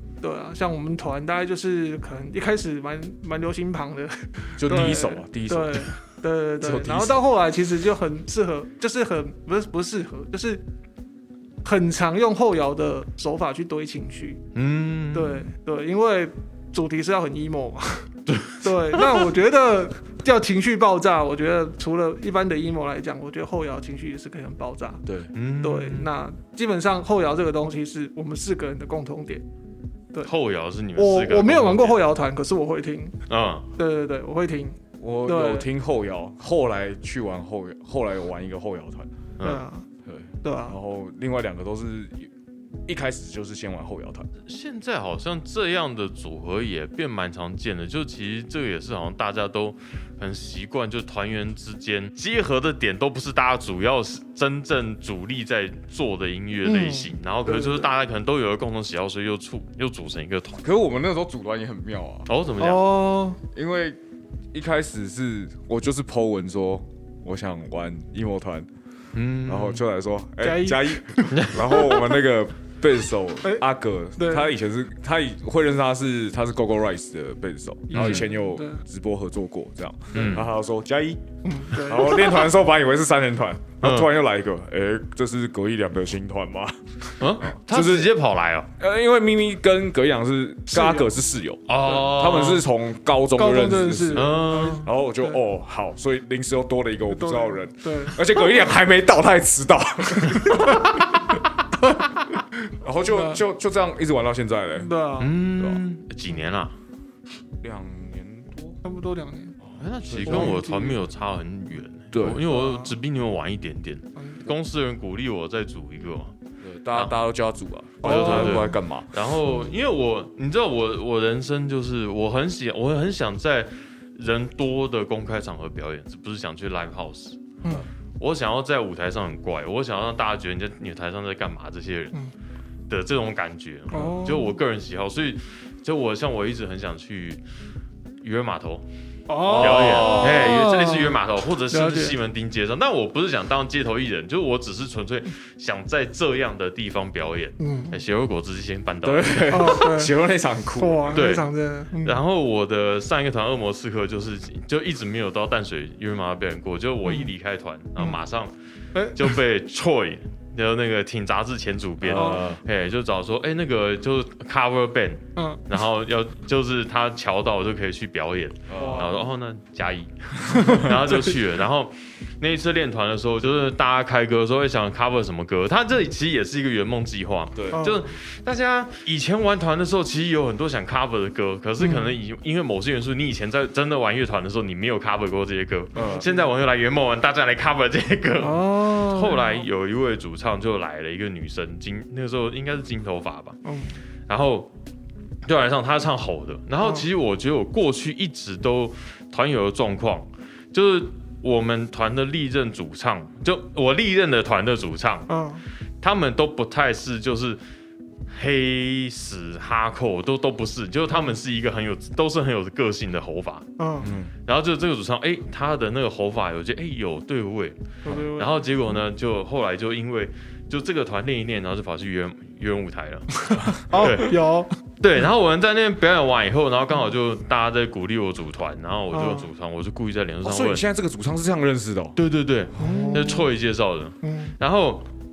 对啊，像我们团大概就是可能一开始蛮蛮流行旁的，就第一首啊，第一首对，对对只有对第，一然后首到后来其实就很适合，就是很不是不适合，就是很常用后摇的手法去堆情绪。嗯，对对，因为主题是要很 emo 嘛。对，那我觉得叫情绪爆炸，我觉得除了一般的 emo 来讲，我觉得后摇情绪也是可以很爆炸。对，嗯对，那基本上后摇这个东西是我们四个人的共同点。后摇是你们我四个我没有玩过后摇团，可是我会听。嗯，对对对，我会听。我对有听后摇，后来去玩后摇，后来有玩一个后摇团，嗯对啊，对，对然啊，后另外两个都是一开始就是先玩后摇团，现在好像这样的组合也变蛮常见的，就其实这个也是好像大家都很习惯，就团员之间结合的点都不是大家主要是真正主力在做的音乐类型，然后可能就是大家可能都有一个共同喜好，所以又促又组成一个团。可是我们那时候组团也很妙啊，哦，怎么讲？哦，因为一开始是我就是 Po 文说我想玩 emo 团，嗯，然后就来说，哎、加 一加一，然后我们那个贝斯手哎阿葛对，他以前是他以会认识他是他是 GoGo Rice 的贝斯手，然后以前有对直播合作过这样，嗯然后他就说加一，嗯，对然后练团的时候本来以为是三人团，然后突然又来一个，哎、这是葛一良的新团吗？嗯，他就是直接跑来哦，呃，因为咪咪跟葛一良是室跟友阿葛是室友，哦，他们是从高中高就中认识真的的是室友，嗯，然后我就对哦好，所以临时又多了一个我不知道的人，对，而且葛一良还没到，他还迟 到。然后就就就这样一直玩到现在嘞，对啊，嗯，几年了？两年多。差不多两年。哎那其实跟我的团没有差很远，对因为我只比你们晚一点点。嗯公司人鼓励我再组一个嘛，对，大家大家都叫他组啊，哦我就他不知道在干嘛。然后因为我你知道我我人生就是我很喜我很想在人多的公开场合表演，不是想去 live house，嗯我想要在舞台上很怪，我想要让大家觉得你在你台上在干嘛，这些人嗯的这种感觉，哦就我个人喜好，所以就我像我一直很想去。渔人码头哦表演，哎、这里是渔约码头，或者了是解西门町街上。但我不是想当街头艺人，就是我只是纯粹想在这样的地方表演。 嗯，哎，血肉果汁先办到。对，哦血肉那场很对，酷，哇，对非常的，嗯然后我的上一个团恶魔刺客就是就一直没有到淡水因为马表演过，就我一离开团，然后马上哎就被 Troy 就那个挺杂志前主编，呃，哎就找说哎那个就是 cover band，嗯，然后要就是他瞧到我就可以去表演，呃然后说哦那加一， 然后就去了。然后那一次练团的时候，就是大家开歌的时候会想 cover 什么歌，他这里其实也是一个圆梦计划，对，哦就是大家以前玩团的时候，其实有很多想 cover 的歌，可是可能嗯以、因为某些元素，你以前在真的玩乐团的时候，你没有 cover 过这些歌。嗯现在玩又来圆梦玩，大家来 cover 这些歌。哦，后来有一位主唱就来了一个女生，金那个时候应该是金头发吧，嗯，然后就来上她唱吼的。然后嗯其实我觉得我过去一直都团友的状况，就是我们团的历任主唱，就我历任的团的主唱，嗯他们都不太是就是黑死哈扣，都都不是，就是他们是一个很有都是很有个性的吼法。嗯，然后就这个主唱，哎、他的那个吼法有些哎、有对味，对对对然后结果呢，就后来就因为就这个团练一练，然后就跑去圆圆舞台了。哦对有，对，然后我们在那边表演完以后，然后刚好就大家在鼓励我组团，然后我就组团，我就故意在脸书哦上所以问，你现在这个主唱是这样认识的哦，对对对，那嗯是错一介绍的，嗯然后